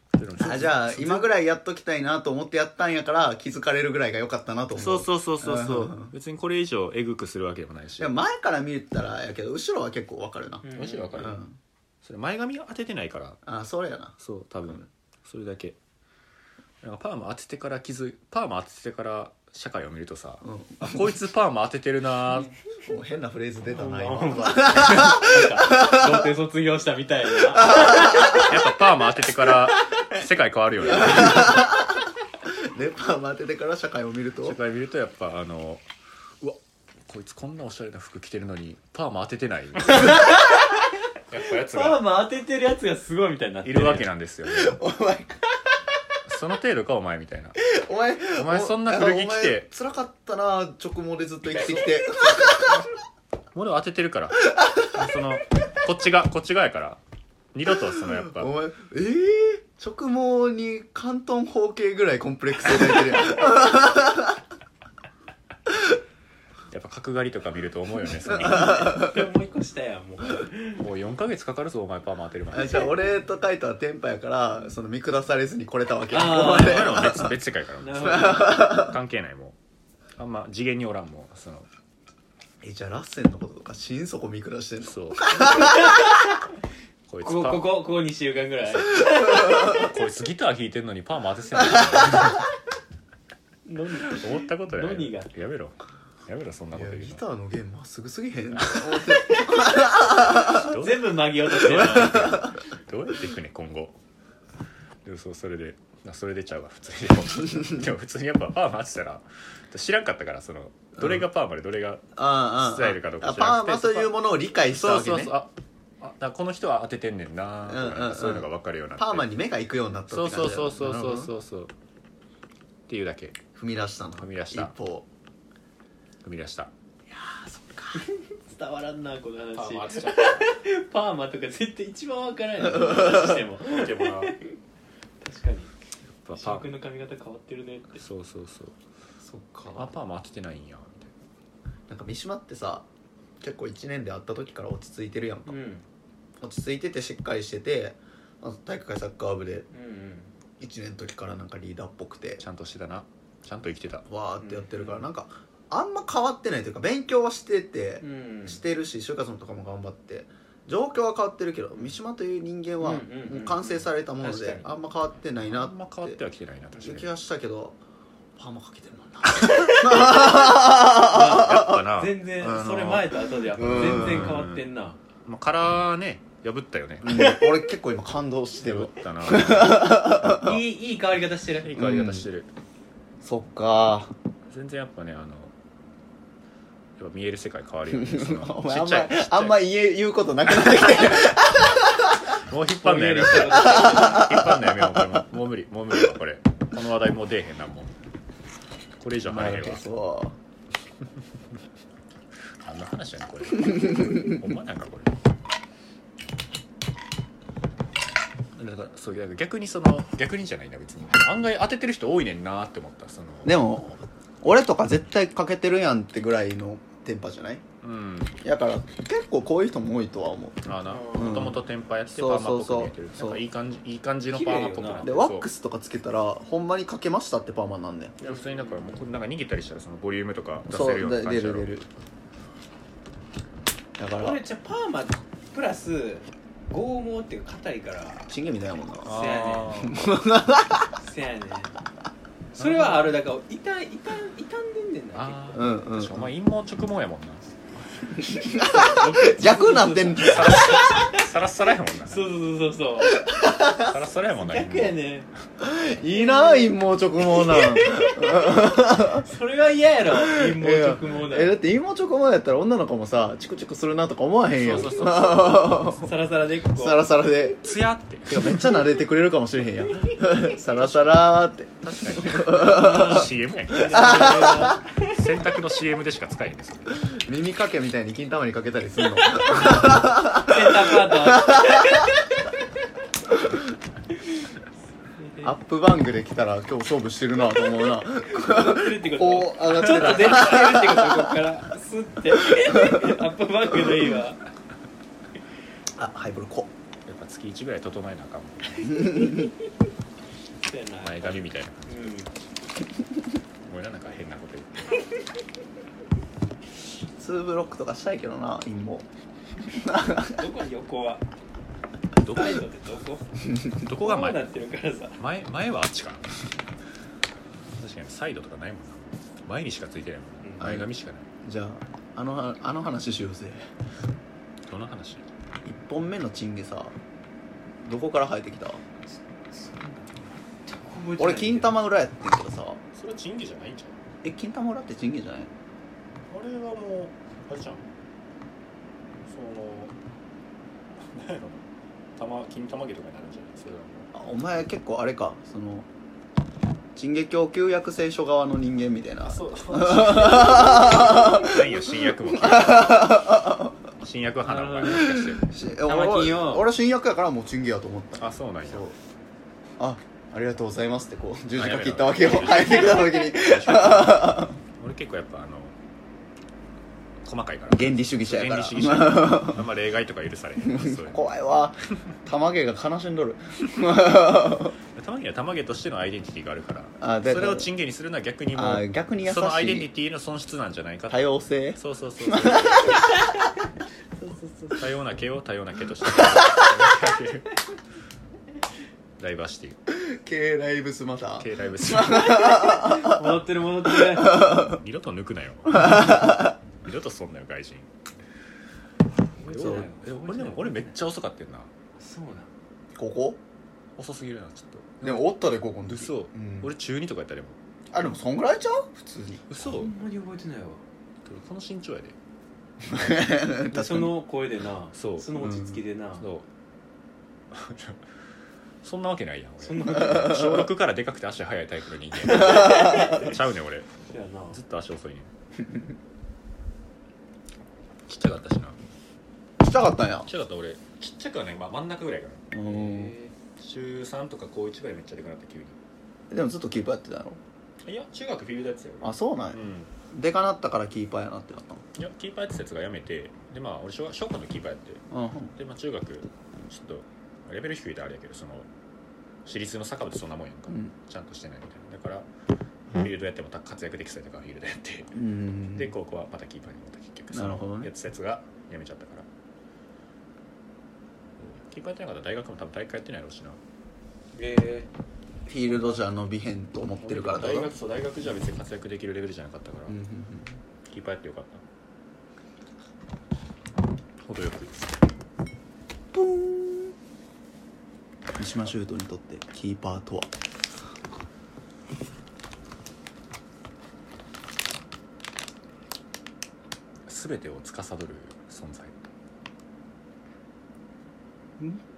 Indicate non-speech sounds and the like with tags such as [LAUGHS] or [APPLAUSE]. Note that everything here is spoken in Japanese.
そうあじゃあ今ぐらいやっときたいなと思ってやったんやから気づかれるぐらいが良かったなと思うそうそうそうそうそうんうんうう別にこれ以上えぐくするわけでもないしでも前から見たらやけど後ろは結構わかるなうんむしろわかうる、んそれ前髪当ててないからあそれやなそう多分それだけなんかパーマ当ててから傷パーマ当ててから社会を見るとさ、うんあこいつパーマ当ててるなーもう変なフレーズ出たな今ほんまなんか童貞卒業したみたいなやっぱパーマ当ててから世界変わ [LAUGHS] るよねでパーマ当ててから社会を見ると世界見るとやっぱあのうわこいつこんなおしゃれな服着てるのにパーマ当ててない [LAUGHS] やっぱやつパーがマ当ててるやつがすごいみたいになっ [LAUGHS] ているるわけなんですよ、ね、お前その程度かお前みたいなお前お前そんな古着着てお前辛かったな直毛でずっと生きてきて [LAUGHS] 物当ててるからそのこっちがこっち側やから二度とそのやっぱお前ええ直毛に関東方形ぐらいコンプレックス抱いてるやんやっぱ角刈りとか見ると思うよね [LAUGHS] そのでももう一個したやんもうもう4ヶ月かかるぞお前パーマ当てるまあでじゃあ俺とカイトはテンパやからその見下されずに来れたわけやあーおお前前らは別別世界からなるほど関係ないもうあんま次元におらんもうそのえじゃあラッセンのこととか心底見下してんの [LAUGHS] そうこいつここパここここ2週間ぐらいこいつギター弾いてんのにパーマ当ててない [LAUGHS] 飲んで思ったことない何がやめろやめろそんないことや言うギターの弦まっすぐすぎ [LAUGHS] へんの全部曲げようとしてるなどうやっていくね今後でもそうそれであそれでちゃうわ普通にでも普通にやっぱパーマ当てたら知らんかったからそのどれがパーマでどれが、ああスタイルかどうかあ知らなくパーてマというものを理解したそうわけそうねそうああだからこの人は当ててんねんなーとかうんうんうんそういうのが分かるようになってパーマに目が行くようになったそうそうそうそうそううそうそうっていうだけ踏み出したの踏み出した一歩踏み出した伝わらんなこのパーマ当話てちゃっパーマとか絶対一番わから [LAUGHS] んやんこの話してもたでもなやっ確かにぱパシャー君の髪型変わってるねってそうそうそうそっあパーマ当ててないんやみたいなんか三島ってさ結構1年で会った時から落ち着いてるやんうか、んうん落ち着いててしっかりしててあと体育会サッカー部でうん1年の時からなんかリーダーっぽくてなちゃんとしてたなちゃんと生きてたわーってやってるから、うんなんかあんま変わってないというか勉強はしてて、うんしてるし就活のとかも頑張って状況は変わってるけど三島という人間はうんうんうんうんもう完成されたもの確かでにあんま変わってないなあっんま変わっててはきてないな確か気にやっがしたけどパーマかけてるもんなぱな全然あのそれ前と後でやっぱ全然変わってんなまあ、カラーね破ったよねうん俺結構今感動して破るったないいいい変わり方していいる変わり方してる、そっか全然やっぱねあのやっぱ見える世界変わるよねそのおち前あっんちゃいちっちまゃあいんま言え言うことなくなってきてるもう引っ張んないよ、ね、ぼんやりしてる引っ張んないよ、もうこれももう無理もう無理だこれこの話題もう出えへんなもうこれ以上入れへん [LAUGHS] わそうあんな話やねこれほんまなんかこれだからそうだから逆にその逆にじゃないな別に案外当ててる人多いねんなって思ったそのでも俺とか絶対欠けてるやんってぐらいの電波じゃないうんだから結構こういう人も多いとは思うああなうんもともとテンパやってパそうーマそうっぽそうく見えてるなんそかういい感じいい感じのパーマっぽくなって綺でそうワックスとかつけたらほんまにかけましたってパーマなんねんいや普通になんかもうこれなんか逃げたりしたらそのボリュームとか出そせるよううなで感出じだるろ出るだから俺じゃあパーマプラス剛毛っていうか硬いからチンゲみたいやもんなあーせやねんそれはあるだから傷ん傷ん傷んでんねんなあーうんうん確かお前陰謀直毛やもんな弱な [LAUGHS] ってんそさらっさらやもんなさうそうそうそうらっさらやもんな逆やねんいいな陰謀直毛なんそれは嫌やろ陰謀直毛えだっだて陰謀直毛やったら女の子もさチクチクするなとか思わへんやんそうそうサラサラでここサラサラでつやっててかめっちゃ慣れてくれるかもしれへんやん [LAUGHS] サラサラーって確か [LAUGHS] に CM やね洗濯の CM でしか使えへんです耳かけみたいに金玉にかけたりするの [LAUGHS] センターパートアップバングで来たら今日勝負してるなと思うな出るってことこう上ちょがっっとて出るてるってことここからスッて [LAUGHS] アップバックでいいわあハイボールこやっぱ月1ぐらい整えなあかんもんそうやな前髪みたいなうんごめんななんか変なこと言ってうツーブロックとかしたいけどな陰謀どこ横はどこサイドってどこどこがこうなっ前てるからさ前前はあっちかな確かにサイドとかないもんな前にしかついてないもんなうん前髪しかないじゃああのあの話しようぜどんな話1本目のチンゲさどこから生えてきた俺金玉裏やってんけどさそれはチンゲじゃないんじゃんえ金玉裏ってチンゲじゃないあれはもうあれじゃんその何やろ玉金玉毛とかになるんじゃないそれはもあお前結構あれかそのチンゲ供給薬聖書側の人間みたいなそうないよ新薬も新薬は花の前にしかしてるし玉金を俺新薬やからもうチンゲやと思ったあそうなんやそうあありがとうございますってこう十や字め架ろ切ったわけよ入ってきた時に俺結構やっぱあの細かいから原理主義者や原か理主義者ら [LAUGHS] あんま例外とか許されへん [LAUGHS] そういうの怖いわ玉毛が悲しんどる玉毛は玉毛としてのアイデンティティがあるからあだそれをチンゲにするのは逆にもあう逆に優しそのアイデンティいティの損失なんじゃないか多様性そうそうそうそう多様な毛を多様な毛としてダイバーシティ K ライブスマター毛ライブす戻ってる戻ってる二度と抜くなよ二度とそんなよ外人そうえ俺でも俺めっちゃ遅かったよなそうなここ遅すぎるなちょっとでもおったでここの時嘘、うん俺中2とかやったでもあでもそんぐらいちゃう普通に嘘ほんまに覚えてないわこの身長やで確かにその声でなそうその落ち着きでなそうそんなわけないやんそん俺なこと小6からでかくて足速いタイプの人間ちゃうねん俺やなずっと足 [LAUGHS] 遅いねんちっちゃかったしなちっちゃかったんちやっちゃかった俺ちっちゃくはね、まあ、真ん中ぐらいかなうんへ中3とか高1ぐらいめっちゃでかなって急にでもずっとキーパーやってたのいや中学フィールドやってたよ俺あそうなんやうんでかなったからキーパーやなってなったいやキーパーやってたやつが辞めてでまあ俺小学小学校のキーパーやってのうんで、まあ、中学ちょっとレベル低いであれやけどその私立のサッカー部ってそんなもんやんか、うんちゃんとしてないみたいなだからフィールドやってもた活躍できたりとかフィールドやって、うんで高校はまたキーパーにまた結局そなるほどのねやってたやつが辞めちゃったから、うんキーパーやってなかったら大学も多分大会やってないやろうしなえフィールドじゃ伸びへんと思ってるからだ大ろ学そう大学じゃ別に活躍できるレベルじゃなかったから、うんうんうんキーパーやってよかった程よくプーン島修斗にとってキーパーとは全てを司る存在